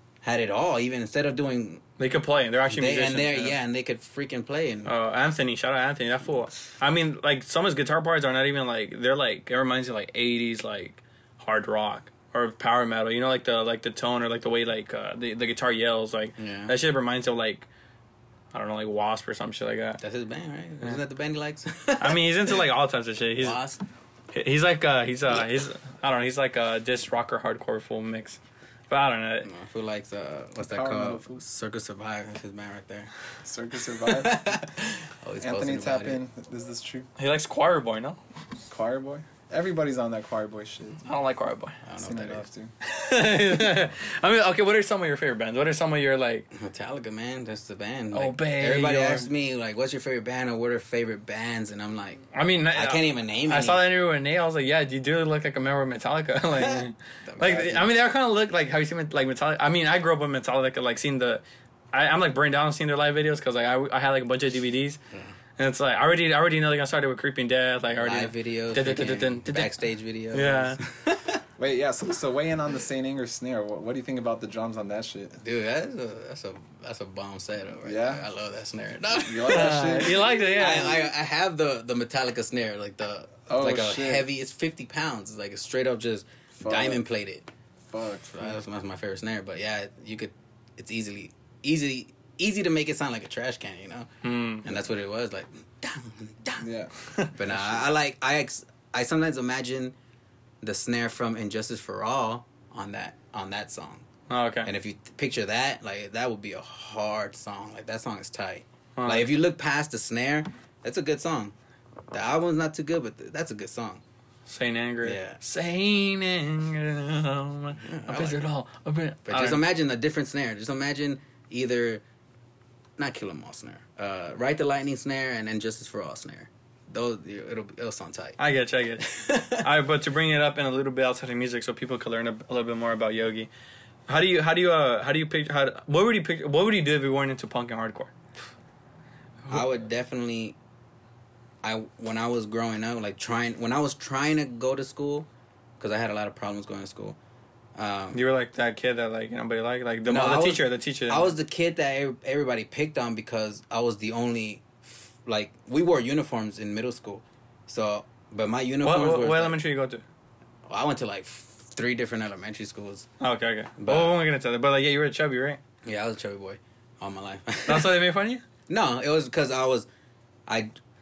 had it all. Even instead of doing They could play. They're actually they, musicians. and they yeah. and they could freaking play and Oh, Anthony! Shout out Anthony. That fool. I mean, like some of his guitar parts are not even like they're like it reminds you of, like '80s like hard rock or power metal. You know, like the like the tone or like the way like uh, the the guitar yells. Like Yeah. that shit reminds you of like I don't know, like Wasp or some shit like that. that's his band, right? Isn't that the band he likes? I mean, he's into like all types of shit. He's Wasp. he's like uh he's uh he's I don't know. He's like a disc rocker hardcore full mix. But I don't know. No, who likes uh what's that called? fools. Circa Survive. That's his band right there. Circa Survive. Always Anthony posting about tap in. Is this true? He likes Choir Boy. No, Choir boy. Everybody's on that choir boy shit. I don't like Choir Boy. I don't Seen know it what off that too. I mean, okay. What are some of your favorite bands? What are some of your like? Metallica, man. That's the band. Oh, Like, babe, Everybody you're- asks me like, "What's your favorite band?" or "What are favorite bands?" And I'm like, I mean, I can't even name. I any. saw that interview with Nate. I was like, yeah, you do look like a member of Metallica. like, like I mean, they all kind of look like how you see like Metallica. I mean, I grew up with Metallica, like seeing the. I, I'm like burned down seeing their live videos because like I, I had like a bunch of DVDs, mm-hmm. And it's like I already I already know like I started with Creeping Death, like I already live videos, Dun, dun, dun, freaking dun, dun, dun. backstage videos. Yeah. Wait, yeah. So, so weigh in on the Saint Anger snare. What, what do you think about the drums on that shit? dude, that's a that's a that's a bomb setup. Right Yeah? there. I love that snare. No. You like that Uh, shit? you liked it, yeah. I, I I have the the Metallica snare, like the Oh, like a shit. heavy. It's fifty pounds. It's like a straight up just Fuck. diamond plated. Fuck. So that's, that's my favorite snare. But yeah, you could. It's easily easy easy to make it sound like a trash can, you know. Hmm. And that's what it was like. Dang, dang. Yeah. But nah, I, I like I ex, I sometimes imagine the snare from And Justice for All on that on that song. Oh, okay. And if you th- picture that, like that would be a hard song. Like that song is tight. Huh. Like if you look past the snare, that's a good song. The album's not too good, but th- that's a good song. Saint Anger. Yeah. Saint Anger. I I bet it all. I bet. But just imagine a different snare. Just imagine either not Kill 'Em All snare, uh, Ride the Lightning snare, and then Justice for All snare. Those it'll it'll sound tight. I get you, I get you. All right, but to bring it up in a little bit outside of music, so people could learn a, a little bit more about Yogi. How do you how do you uh how do you picture how what would you pick what would you do if you weren't into punk and hardcore? I would definitely. I when I was growing up, like trying when I was trying to go to school, because I had a lot of problems going to school. Um, You were like that kid that like nobody liked like the, No, the was- teacher the teacher. I was the kid that everybody picked on because I was the only, like we wore uniforms in middle school, so but my uniforms what, were. what like- elementary you go to? I went to like three different elementary schools. Oh, okay, okay. But- well, we're gonna tell that. But like, yeah, you were a chubby, right? Yeah, I was a chubby boy all my life. That's why they made fun of you. no, it was because I was, I,